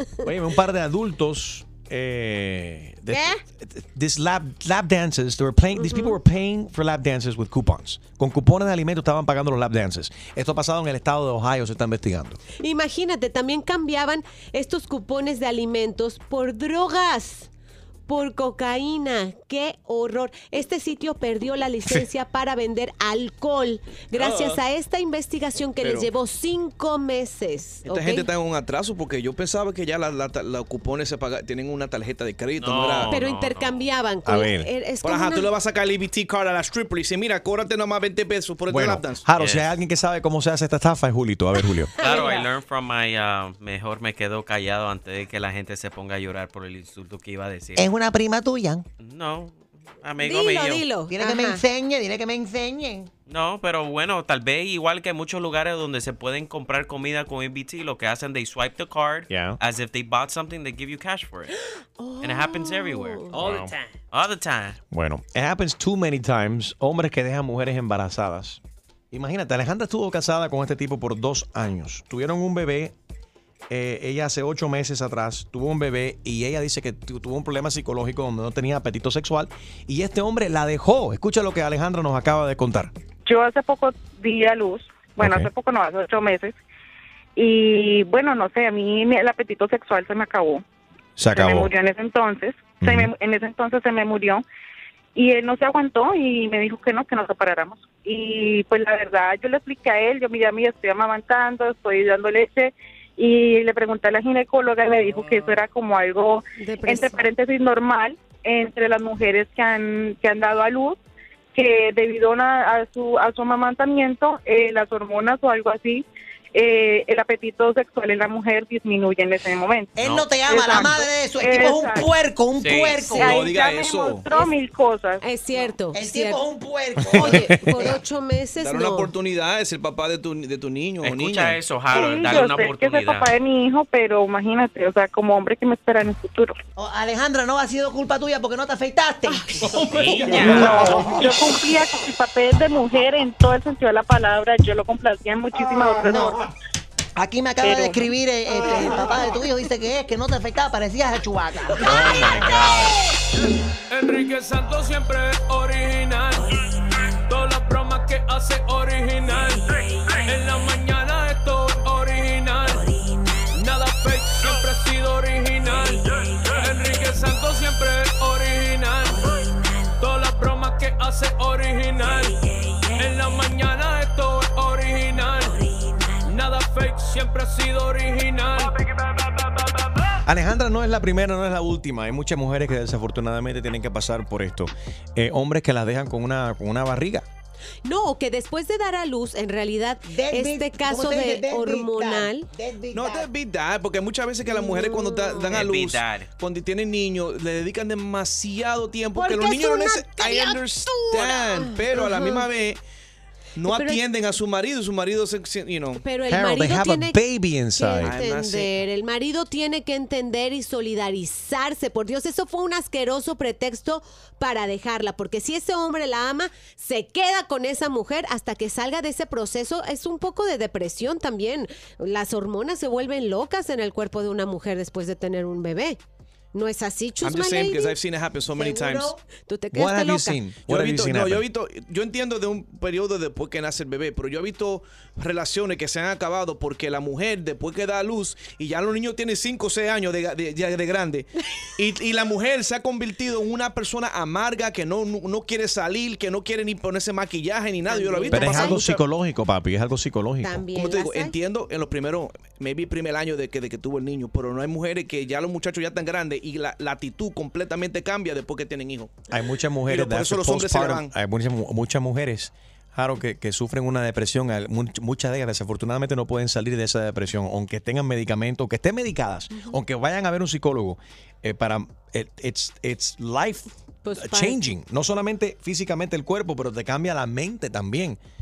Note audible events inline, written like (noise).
Oye, un par de adultos. Eh, ¿Qué? This lap, lap dances, they were playing, these people were paying for lap dances with coupons. Con cupones de alimentos estaban pagando los lap dances. Esto ha pasado en el estado de Ohio, se está investigando. Imagínate, también cambiaban estos cupones de alimentos por drogas. Por cocaína, qué horror. Este sitio perdió la licencia para vender alcohol gracias Ah. a esta investigación que Pero- les llevó cinco meses. Esta gente está en un atraso porque yo pensaba que ya la- la- los cupones se pagan, tienen una tarjeta de crédito. No, era- Pero intercambiaban. A con- ver. er- Es como ajá, una- tú le vas a sacar el EBT card a la stripper y dice, mira, cóbrate nomás 20 pesos por este Bueno, lap dance. Jaro, si hay alguien que sabe cómo se hace esta estafa, es Julito. A ver, Julio. (laughs) Claro, I learned from my, uh, mejor me quedo callado antes de que la gente se ponga a llorar por el insulto que iba a decir. Es una prima tuya. No, Amigo mío. Dile que me enseñe, dile que me enseñe. No, pero bueno, tal vez igual que muchos lugares donde se pueden comprar comida con EBT, lo que hacen, they swipe the card Yeah. as if they bought something, they give you cash for it. (gasps) And it happens everywhere. All Wow. the time. All the time. Bueno, it happens too many times. Hombres que dejan mujeres embarazadas. Imagínate, Alejandra estuvo casada con este tipo por dos años. Tuvieron un bebé. Eh, ella hace ocho meses atrás tuvo un bebé y ella dice que tu- tuvo un problema psicológico donde no tenía apetito sexual y este hombre la dejó. Escucha lo que Alejandra nos acaba de contar. Yo hace poco di a luz, bueno, hace poco no, hace ocho meses, y bueno, no sé, a mí el apetito sexual se me acabó. Se Se me acabó. murió en ese entonces, se me- en ese entonces se me murió, y él no se aguantó y me dijo que no, que nos separáramos. Y pues la verdad, yo le expliqué a él, yo mira, mira, estoy amamantando, estoy dando leche, y le pregunté a la ginecóloga y me dijo que eso era como algo, entre paréntesis, normal entre las mujeres que han, que han dado a luz, que debido a, una- a su, a su amamantamiento, eh, las hormonas o algo así, eh, el apetito sexual en la mujer disminuye en ese momento. Él no te ama, la madre de eso. El tipo es un Exacto. puerco, un Sí, puerco. sí. Ahí ya me mostró mil cosas. Es cierto. El es tipo es un puerco. (laughs) Oye, por ocho meses Dar una no. oportunidad es el papá de tu, de tu niño o Escucha niña. eso, Sí, Harold. Dale yo una sé que es el oportunidad. papá de mi hijo, pero imagínate, o sea, como hombre que me espera en el futuro. Oh, Alejandra, no ha sido culpa tuya porque no te afeitaste. No, yo cumplía con mi papel de mujer en todo el sentido de la palabra, yo lo complacía en muchísimas otras formas. Aquí me acaba Pero- de escribir eh, este, el papá de tu hijo, dice que es que no te afeitaba, parecías a Chubaca. (laughs) Enrique Santos siempre es original. Todas las bromas que hace original. En la mañana esto es original. Nada fake, siempre ha sido original. Enrique Santos siempre es original. Todas las bromas que hace original. En la mañana fake, siempre ha sido original. Alejandra no es la primera, no es la última. Hay muchas mujeres que desafortunadamente tienen que pasar por esto. Eh, hombres que las dejan con una, con una barriga. No, que después de dar a luz, en realidad, este caso de hormonal. No te beat that, porque muchas veces que las mujeres cuando da- dan a Deadbeat luz, cuando tienen niños, le dedican demasiado tiempo. Porque que los niños no necesitan. I understand, pero a la misma vez no Pero- atienden a su marido. Su marido, se, you know. Pero el Harold, marido have a tiene baby que inside. entender, el marido tiene que entender y solidarizarse. Por Dios, eso fue un asqueroso pretexto para dejarla, porque si ese hombre la ama, se queda con esa mujer hasta que salga de ese proceso. Es un poco de depresión también. Las hormonas se vuelven locas en el cuerpo de una mujer después de tener un bebé. ¿No es así, I'm Chusma just saying because? I've seen it happen so many ¿Seguro? times. Tú te What have you loca. seen? What have you visto, seen no, yo he happen? visto, yo entiendo de un periodo después que nace el bebé, pero yo he visto relaciones que se han acabado porque la mujer después que da a luz y ya los niños tienen 5 o 6 años de, de, ya de grande y, y la mujer se ha convertido en una persona amarga que no, no, no quiere salir, que no quiere ni ponerse maquillaje ni nada. Yo lo he visto Pero es algo mucha- psicológico, papi. Es algo psicológico. como te digo, entiendo en los primeros, maybe primer año de que, de que tuvo el niño, pero no hay mujeres que ya los muchachos ya están grandes y la, la actitud completamente cambia después que tienen hijos. Hay muchas mujeres, Pero por eso a los hombres se van. hay muchas, mu- muchas mujeres, Jaro, que, que sufren una depresión. Muchas de ellas desafortunadamente no pueden salir de esa depresión, aunque tengan medicamentos, aunque estén medicadas, aunque vayan a ver un psicólogo. eh, para it- it's, it's life changing, no solamente físicamente el cuerpo, pero te cambia la mente también.